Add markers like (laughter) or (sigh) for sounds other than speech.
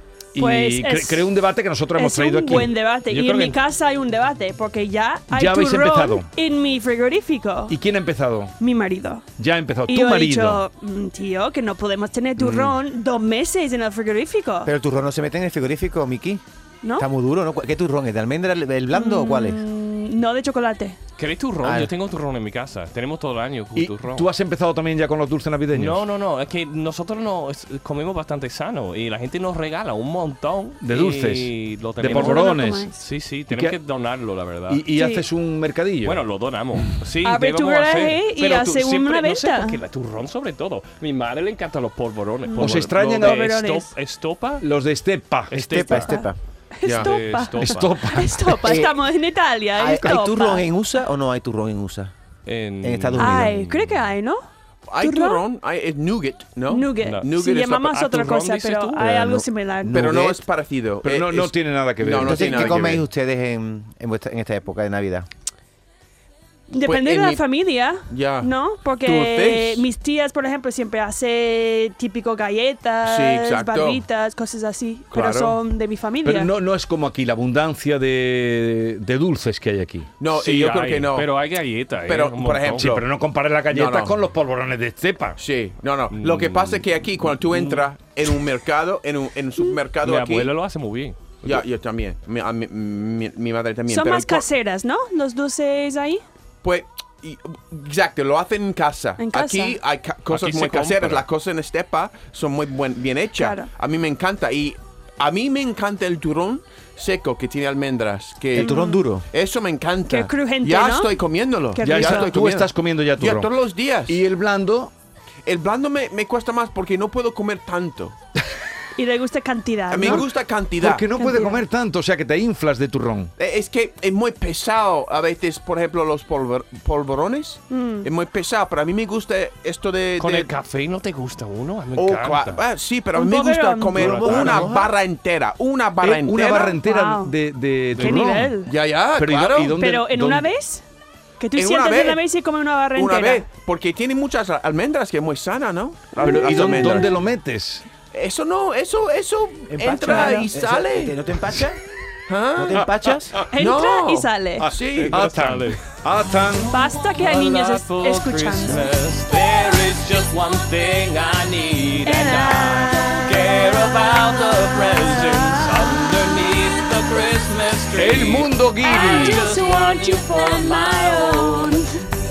Y Pues cre- es- creó un debate que nosotros hemos Es traído un aquí. buen debate. Yo y creo en que- mi casa hay un debate porque ya hay Ya habéis turrón empezado. en mi frigorífico. ¿Y quién ha empezado? Mi marido. Ya ha empezado. Y tu yo he marido. dicho, "Mm, tío, que no podemos tener turrón dos meses en el frigorífico. Pero el turrón no se mete en el frigorífico, Miki. ¿No? Está muy duro, ¿no? ¿Qué turrón es? ¿De almendra, el el blando o cuál es? Mm, No de chocolate. ¿Queréis turrón? Ah. Yo tengo turrón en mi casa. Tenemos todo el año con ¿Y turrón. tú has empezado también ya con los dulces navideños? No, no, no. Es que nosotros no es- comemos bastante sano y la gente nos regala un montón De y dulces, lo de tenemos- polvorones. Sí, sí. Tenemos qué- que donarlo, la verdad. Y, y Sí. haces un mercadillo. Bueno, lo donamos. Sí, Abre tu debemos hacer. garaje y Pero tú hace una siempre- No sé venta. por qué, la turrón sobre todo. Mi madre le encantan los polvorones. ¿Os polvor- extrañan lo de Polvorones. estop- estopa? los de Estepa. Estepa, estepa. Ya. Eh, Estopa. (laughs) Estopa. Estopa. Eh, Estamos en Italia. ¿Hay, estopa. hay turrón en USA o no hay turrón en USA? En, En Estados Unidos. Ay, creo que hay, ¿no? Hay ¿Turrón? turrón, hay, es nougat, ¿no? Nugget. No. Nugget Si es la- llamamos ah, otra turrón, cosa, dices pero tú. hay Eh, algo no- similar. no. Pero no Nougat. es parecido. Pero Eh, no, no es- tiene nada que ver. No, no Entonces, tiene ¿qué nada que coméis ver. ustedes en, en vuestra- en esta época de Navidad? Depende Pues, de en la mi- familia, Ya. ¿no? Porque Dulces. mis tías, por ejemplo, siempre hacen típico galletas, Sí, exacto. barbitas, cosas así. Claro. Pero son de mi familia. Pero no, no es como aquí, la abundancia de, de dulces que hay aquí. No, Sí, yo creo hay, que no. Pero hay galletas. eh, Pero, un por montón. ejemplo, Sí, pero no compares las galletas No, no. con los polvorones de Estepa. Sí, no, no. Lo que pasa es que aquí, cuando tú entras en un mercado, en un, en un supermercado Mi aquí. abuela lo hace muy bien. Ya, yo también. Mi, a mi- mi- mi madre también. son pero más por- caseras, ¿no? Los dulces ahí. Pues, y- exacto, lo hacen en casa. En casa. Aquí hay ca- cosas Aquí se muy caseras, compra. las cosas en estepa son muy buen- bien hechas. Claro. A mí me encanta. Y a mí me encanta el turrón seco que tiene almendras. Que El turrón duro. Eso me encanta. Qué crujiente, Ya ¿no? estoy comiéndolo. Qué Ya rico. está, estoy tú comiendo. estás comiendo ya Ya turrón. todos los días. y el blando, El blando me, me cuesta más porque no puedo comer tanto. Y le gusta cantidad. A mí Ah, ¿no? me gusta cantidad. porque no puede Cantidad. comer tanto, o sea que te inflas de turrón. Eh, Es que es muy pesado a veces, por ejemplo, los polvor- polvorones. Mm. Es muy pesado, pero a mí me gusta esto de... Con de- el café no te gusta uno. A mí me Oh, encanta. cua- ah, sí, pero a mí Un me gusta polvorón. comer Polvorón. una Ajá. barra entera. Una barra Eh, entera. Una barra entera Wow. de, de Qué turrón. Ah, nivel. Ya, ya, Pero ¿y do- claro. y dónde- Pero en una dónde- vez, que tú En una sientas vez. en la mesa y comes una barra Una entera. vez, porque tiene muchas al- almendras que es muy sana, ¿no? Pero, Las ¿Y dó- dónde, almendras. lo metes? Eso no, eso, eso entra y sale. ¿No te (laughs) empachas? ¿Ah? ¿No te empachas? Entra No. y sale. Sí. Ah, Atan. sale. Atan. Basta que hay niños es- escuchando. El mundo guiri. Oh.